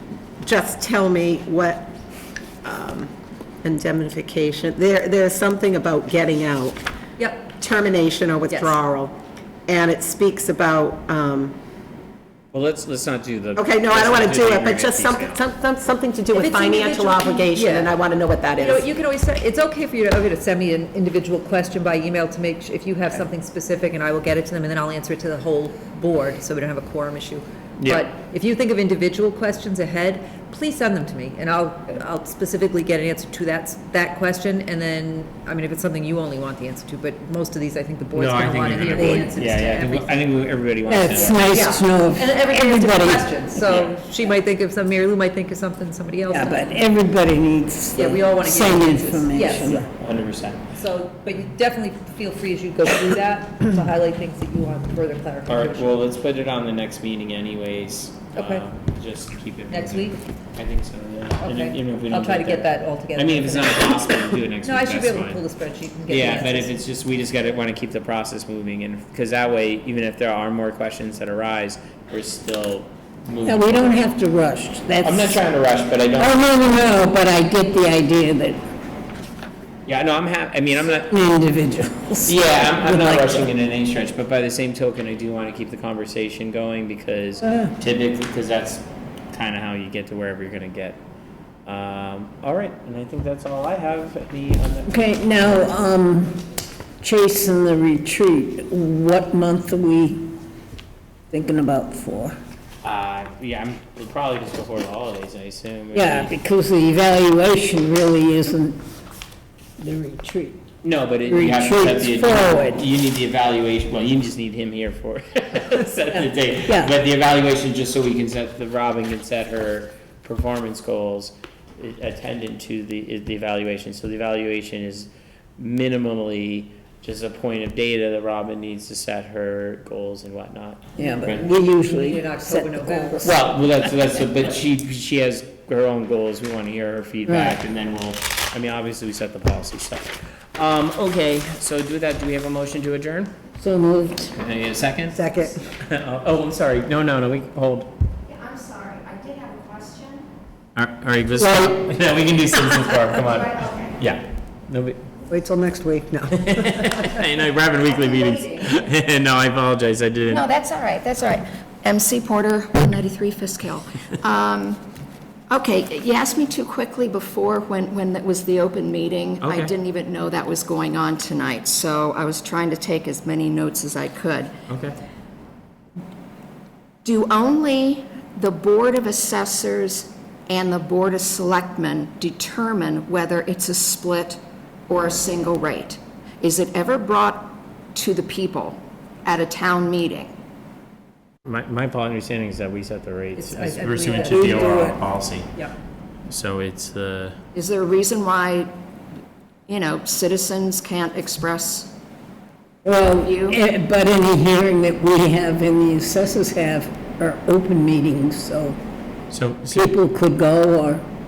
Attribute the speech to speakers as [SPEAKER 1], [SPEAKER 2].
[SPEAKER 1] just tell me what um, indemnification, there, there's something about getting out,
[SPEAKER 2] Yep.
[SPEAKER 1] termination or withdrawal, and it speaks about, um,
[SPEAKER 3] Well, let's, let's not do the.
[SPEAKER 1] okay, no, I
[SPEAKER 3] let's
[SPEAKER 1] don't want
[SPEAKER 3] not
[SPEAKER 1] to
[SPEAKER 3] the
[SPEAKER 1] do it, but
[SPEAKER 3] aggregate
[SPEAKER 1] just
[SPEAKER 3] piece
[SPEAKER 1] something,
[SPEAKER 3] now.
[SPEAKER 1] some- something to do
[SPEAKER 2] If
[SPEAKER 1] with
[SPEAKER 2] it's individual,
[SPEAKER 1] financial obligation,
[SPEAKER 2] yeah.
[SPEAKER 1] and I want to know what that
[SPEAKER 2] You know,
[SPEAKER 1] is.
[SPEAKER 2] you can always, say- it's okay for you to, okay to send me an individual question by email to make, su- if you have something specific, and I will get it to them, and then I'll answer it to the whole board, so we don't have a quorum issue.
[SPEAKER 3] Yeah.
[SPEAKER 2] But if you think of individual questions ahead, please send them to me, and I'll, I'll specifically get an answer to that, s- that question, and then, I mean, if it's something you only want the answer to, but most of these, I think the board's
[SPEAKER 3] No, I
[SPEAKER 2] gonna
[SPEAKER 3] think
[SPEAKER 2] wanna
[SPEAKER 3] you're
[SPEAKER 2] hear
[SPEAKER 3] gonna
[SPEAKER 2] the
[SPEAKER 3] be-
[SPEAKER 2] answers to
[SPEAKER 3] Yeah, yeah, I think,
[SPEAKER 2] everything.
[SPEAKER 3] I think everybody wants to.
[SPEAKER 4] It's
[SPEAKER 3] know.
[SPEAKER 2] Yeah.
[SPEAKER 4] nihas no,
[SPEAKER 2] And everybody has different
[SPEAKER 4] everybody,
[SPEAKER 2] questions, so she might think of some, Mary Lou might think of something, somebody else.
[SPEAKER 4] yeah, but everybody needs
[SPEAKER 2] Yeah, we all
[SPEAKER 4] the
[SPEAKER 2] wanna get
[SPEAKER 4] same
[SPEAKER 2] answers. Yes.
[SPEAKER 4] information.
[SPEAKER 3] Hundred percent.
[SPEAKER 2] So, but you definitely feel free as you go through that to highlight things that you want further
[SPEAKER 3] All right,
[SPEAKER 2] clarification.
[SPEAKER 3] well, let's put it on the next meeting anyways.
[SPEAKER 2] Okay.
[SPEAKER 3] Um, Just keep it.
[SPEAKER 2] Next
[SPEAKER 3] moving.
[SPEAKER 2] week?
[SPEAKER 3] I think so, yeah. And if- even if we
[SPEAKER 2] Okay,
[SPEAKER 3] don't
[SPEAKER 2] I'll try to get
[SPEAKER 3] there-
[SPEAKER 2] that all together.
[SPEAKER 3] I mean, if it's not possible, we'll do it next week,
[SPEAKER 2] No, I should be
[SPEAKER 3] that's
[SPEAKER 2] able to
[SPEAKER 3] fine.
[SPEAKER 2] pull the spreadsheet and get the
[SPEAKER 3] Yeah, but if
[SPEAKER 2] answers.
[SPEAKER 3] it's just, we just gotta, wanna keep the process moving and, cause that way, even if there are more questions that arise, we're still moving.
[SPEAKER 4] No, we don't have to rush, that's.
[SPEAKER 3] I'm not trying to rush, but I don't,
[SPEAKER 4] Oh, no, no, no, but I get the idea that
[SPEAKER 3] yeah, no, I'm hap, I mean, I'm not,
[SPEAKER 4] individuals.
[SPEAKER 3] Yeah, I'm, I'm
[SPEAKER 4] would
[SPEAKER 3] not
[SPEAKER 4] like to-
[SPEAKER 3] rushing it in any stretch, but by the same token, I do want to keep the conversation going because
[SPEAKER 4] Uh.
[SPEAKER 3] typically, because that's kind of how you get to wherever you're gonna get. Um, all right, and I think that's all I have. The, on the
[SPEAKER 4] Okay, now, um, Chase and the retreat, what month are we thinking about for?
[SPEAKER 3] uh, yeah, I'm it'll probably just before the holidays, I assume.
[SPEAKER 4] Yeah, because the evaluation really isn't the retreat.
[SPEAKER 3] No, but it, you have to set the
[SPEAKER 4] Retreats forward.
[SPEAKER 3] You need the evaluation. Well, you just need him here for set the date.
[SPEAKER 4] Yeah.
[SPEAKER 3] But the evaluation, just so we can set the Robin can set her performance goals i- attendant to the the evaluation. So the evaluation is minimally just a point of data that Robin needs to set her goals and whatnot.
[SPEAKER 4] Yeah, but
[SPEAKER 3] Right.
[SPEAKER 4] we
[SPEAKER 2] We
[SPEAKER 4] usually
[SPEAKER 2] need an
[SPEAKER 4] set
[SPEAKER 2] October,
[SPEAKER 4] the
[SPEAKER 2] November.
[SPEAKER 4] goals.
[SPEAKER 3] Well, well, that's, that's, but she, she has her own goals, we wanna hear her feedback, and then we'll, I mean, obviously, we set the policy stuff. Um, okay, so do that, do we have a motion to adjourn?
[SPEAKER 4] So moved.
[SPEAKER 3] Can I get a second?
[SPEAKER 1] Second.
[SPEAKER 3] Oh, oh, I'm sorry, no, no, no, we, hold.
[SPEAKER 5] Yeah, I'm sorry, I did have a question.
[SPEAKER 3] All right, just, no, we can do citizens bar, come on,
[SPEAKER 5] Right, okay.
[SPEAKER 3] yeah. Nobody,
[SPEAKER 1] Wait till next week, no.
[SPEAKER 3] and I, we're having weekly meetings. No, I apologize, I didn't.
[SPEAKER 5] No, that's all right, that's all right. MC Porter, 193 Fisk Hill. Um, Okay, you asked me too quickly before when, when that was the open meeting.
[SPEAKER 3] Okay.
[SPEAKER 5] I didn't even know that was going on tonight, so I was trying to take as many notes as I could.
[SPEAKER 3] Okay.
[SPEAKER 5] Do only the Board of Assessors and the Board of Selectmen determine whether it's a split or a single rate? Is it ever brought to the people at a town meeting?
[SPEAKER 3] My, my pol- understanding is that we set the rates
[SPEAKER 2] It's- I-
[SPEAKER 3] as
[SPEAKER 2] I believe
[SPEAKER 3] pursuant
[SPEAKER 2] that-
[SPEAKER 3] to
[SPEAKER 4] We
[SPEAKER 3] the
[SPEAKER 4] do
[SPEAKER 3] overall
[SPEAKER 4] it.
[SPEAKER 3] policy,
[SPEAKER 2] Yeah.
[SPEAKER 3] so it's the.
[SPEAKER 5] Is there a reason why, you know, citizens can't express?
[SPEAKER 4] Well,
[SPEAKER 5] You?
[SPEAKER 4] eh, but any hearing that we have and the assessors have are open meetings, so
[SPEAKER 3] So, so,
[SPEAKER 4] people could go or,